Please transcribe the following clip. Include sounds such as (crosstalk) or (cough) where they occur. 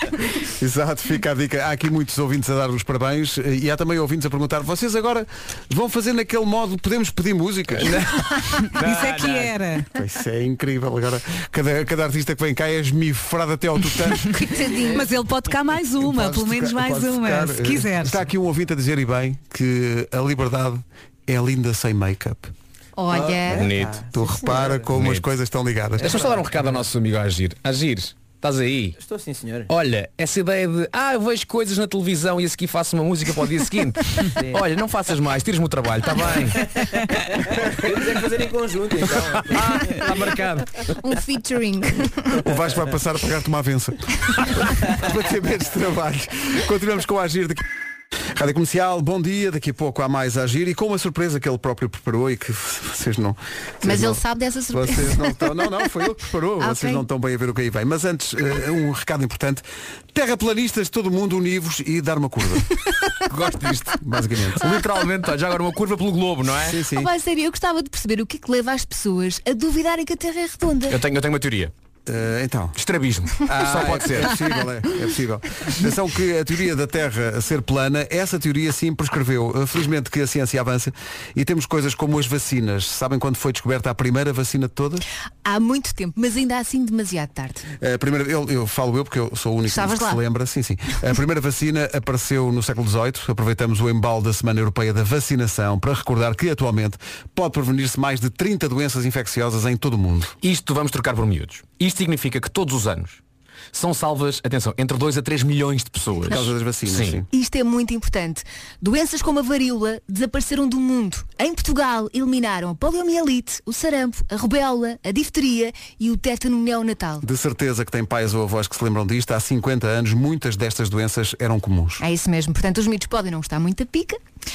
Exato, fica a dica. Há aqui muitos ouvintes a dar os parabéns eh, e há também ouvintes a perguntar, vocês agora vão fazer naquele modo, podemos pedir (laughs) músicas? Isso é que era. Isso é incrível. Agora, cada, cada artista que vem cá é esmifrado até ao tutano. Coitadinho. Mas ele pode tocar mais uma, pelo menos mais Podes uma, tocar. se quiser. Está aqui um ouvinte a dizer e bem que a liberdade é linda sem make-up. Olha. Bonito. Tu repara como as coisas estão ligadas. Deixa-me só dar um recado ao nosso amigo Agir. Agir, estás aí? Estou sim, senhor. Olha, essa ideia de ah, eu vejo coisas na televisão e a seguir faço uma música para o dia (laughs) seguinte. Olha, não faças mais, tiras-me o trabalho, está bem. Temos é que fazer em conjunto, então. (laughs) Está Ah, tá marcado. Um (laughs) featuring. um- O Vasco vai passar a pagar-te uma (laughs) avença. Para ter menos trabalho. Continuamos com o Agir daqui. Rádio Comercial, bom dia. Daqui a pouco há mais a Agir e com uma surpresa que ele próprio preparou e que vocês não. vocês Mas não- ele sabe dessa surpresa. (laughs) Vocês não estão. Não, não, foi ele que preparou. Ah, Vocês ok. não estão bem a ver o que aí vem. Mas antes, eh, um recado importante. Terraplanistas, todo mundo univos e dar uma curva. Gosto disto, basicamente. (laughs) Literalmente, já agora uma curva pelo globo, não é? Sim, sim. Opa, sério, eu gostava de perceber o que é que leva as pessoas a duvidarem que a Terra é redonda. Eu tenho, eu tenho uma teoria. Eh, então. Estrabismo. Só Só pode pode ser. É possível, é, é possível. Atenção que a teoria da Terra ser plana, essa teoria sim prescreveu. Eh, Felizmente que a ciência avança e temos coisas como as vacinas. Sabem quando foi descoberta a primeira vacina de todas? Há muito tempo, mas ainda assim demasiado tarde. A primeira, eu, eu falo eu porque eu sou o único Estavas que lá. se lembra. Sim, sim. A primeira vacina apareceu no século XVIII. Aproveitamos o embalo da Semana Europeia da Vacinação para recordar que atualmente pode prevenir-se mais de 30 doenças infecciosas em todo o mundo. Isto vamos trocar por miúdos. Isto significa que todos os anos são salvas, atenção, entre 2 a 3 milhões de pessoas. Por causa das vacinas, sim. Isto é muito importante. Doenças como a varíola desapareceram do mundo. Em Portugal, eliminaram a poliomielite, o sarampo, a rubéola, a difteria e o tétano neonatal. De certeza que tem pais ou avós que se lembram disto. Há 50 anos muitas destas doenças eram comuns. É isso mesmo. Portanto, os mitos podem não gostar muito da pica,